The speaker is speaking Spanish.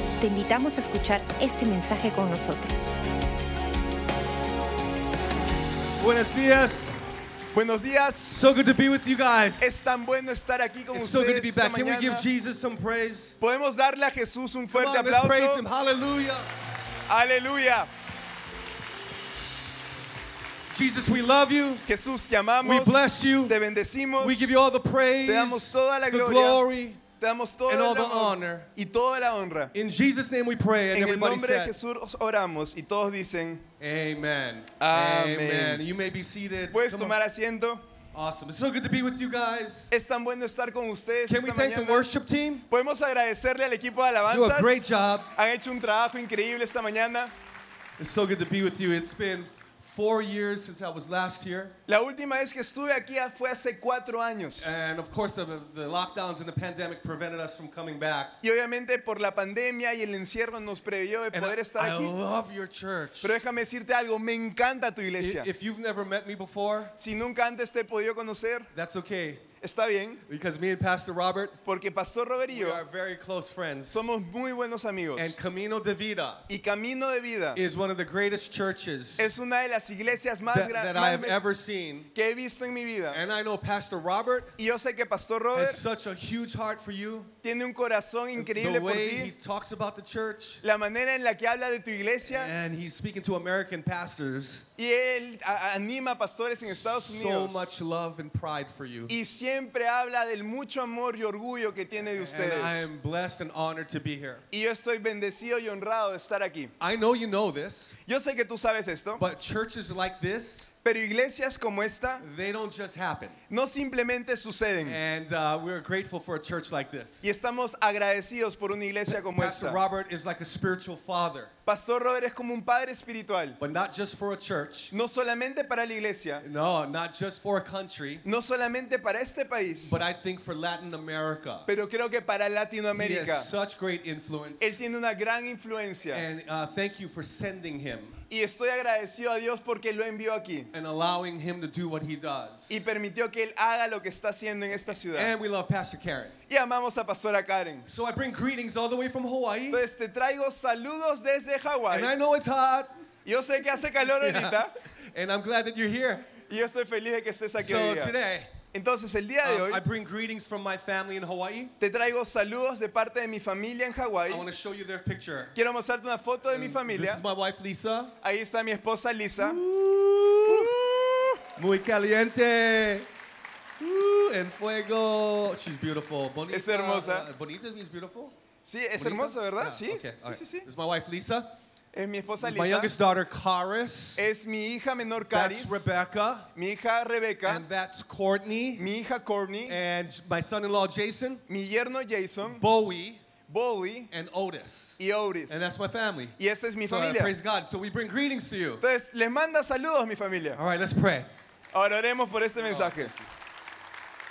Te invitamos a escuchar este mensaje con nosotros. Buenos días. Buenos días. So good to be with you guys. Es tan bueno estar aquí con It's so good to ustedes be esta back. Can we give mañana. Jesus some praise? Podemos darle a Jesús un Come fuerte on, let's praise him. aplauso. Hallelujah. Aleluya. Jesus, we love you. Jesús, te amamos. We bless you. Te bendecimos. We give you all the praise, Te damos toda la the gloria. glory. te damos todo and el all the honor honor. y toda la honra. In Jesus' name we pray. And En el everybody nombre de said, Jesús os oramos y todos dicen, Amen. Amén. You may be seated. puedes Come on. tomar asiento. Awesome. It's so good to be with you guys. Es tan bueno estar con ustedes Can we esta thank the mañana. worship team? Podemos agradecerle al equipo de Do a alabanzas. great job. Han hecho un trabajo increíble esta mañana. It's so good to be with you. It's been four years since I was last here. La última vez que estuve aquí fue hace cuatro años. And of course, the, the lockdowns and the pandemic prevented us from coming back. Y obviamente por la pandemia y el encierro nos previó de And I, poder estar I aquí. love your church. Pero déjame decirte algo, me encanta tu iglesia. I- If you've never met me before, si nunca antes te he podido conocer, that's okay, está bien, because me and Pastor Robert porque Pastor Robert y we are yo very close friends. somos muy buenos amigos. And Camino de Vida y Camino de Vida is one of the greatest churches es una de las iglesias más that, that I have grandes ever seen. que he visto en mi vida. And I know Pastor Robert Y yo sé que Pastor Robert has such a huge heart for you. tiene un corazón The increíble por way he ti. talks about the church, La manera en la que habla de tu iglesia and he's speaking to American pastors. y él a- anima a pastores en Estados So Unidos. much love and pride for you. y siempre habla del mucho amor y orgullo que tiene de And I ustedes. am blessed and honored to be here. Y yo estoy bendecido y honrado de estar aquí. I know you know this, Yo sé que tú sabes esto, but churches like this, pero iglesias como esta they don't just happen. no simplemente suceden. And uh, we're grateful for a church like this. Y estamos agradecidos por una iglesia como Pastor esta. Robert is like a spiritual father, Pastor Robert es como un padre espiritual, but not just for a church, no solamente para la iglesia, no, not just for a country, no solamente para este país, but I think for Latin America. pero creo que para He Latinoamérica. has such great influence. Él tiene una gran influencia And uh, thank you for sending him y estoy agradecido a Dios porque lo envió aquí and allowing him to do what he y does. permitió que él haga lo que está haciendo en esta ciudad. And we love Pastor Karen. Y amamos a Pastora Karen. So I bring greetings all the way from Hawaii. Entonces te traigo saludos desde And I Hawái. know it's hot. Yo sé que hace calor ahorita And I'm glad that you're here. y yo estoy feliz de que estés aquí. So hoy día. today, Entonces el día de um, I hoy bring greetings from my family in Hawaii. te traigo saludos de parte de mi familia en I want Hawái. to show you their picture. Quiero mostrarte una foto de mi This familia. is my wife Lisa. Ahí está mi esposa Lisa. Muy caliente. Ooh, en fuego. She's beautiful. Bonita. Es hermosa. Uh, bonita means beautiful. Sí, es Bonita? hermosa, ¿verdad? Yeah, Sí, okay, sí, alright. sí, sí. This is my wife Lisa. Es mi esposa My Lisa. Eh, youngest daughter Karis. Es mi hija menor That's Caris. Rebecca. Mi hija Rebeca. And that's Courtney. Mi hija Courtney. And my son-in-law Jason, Mi yerno Jason. Bowie, Bolly and Otis. y Oris. And that's my family. Y esta es mi So, uh, familia. praise God. So we bring greetings to you. Entonces, les manda saludos mi familia. All right, let's pray. Ahora oremos por este mensaje.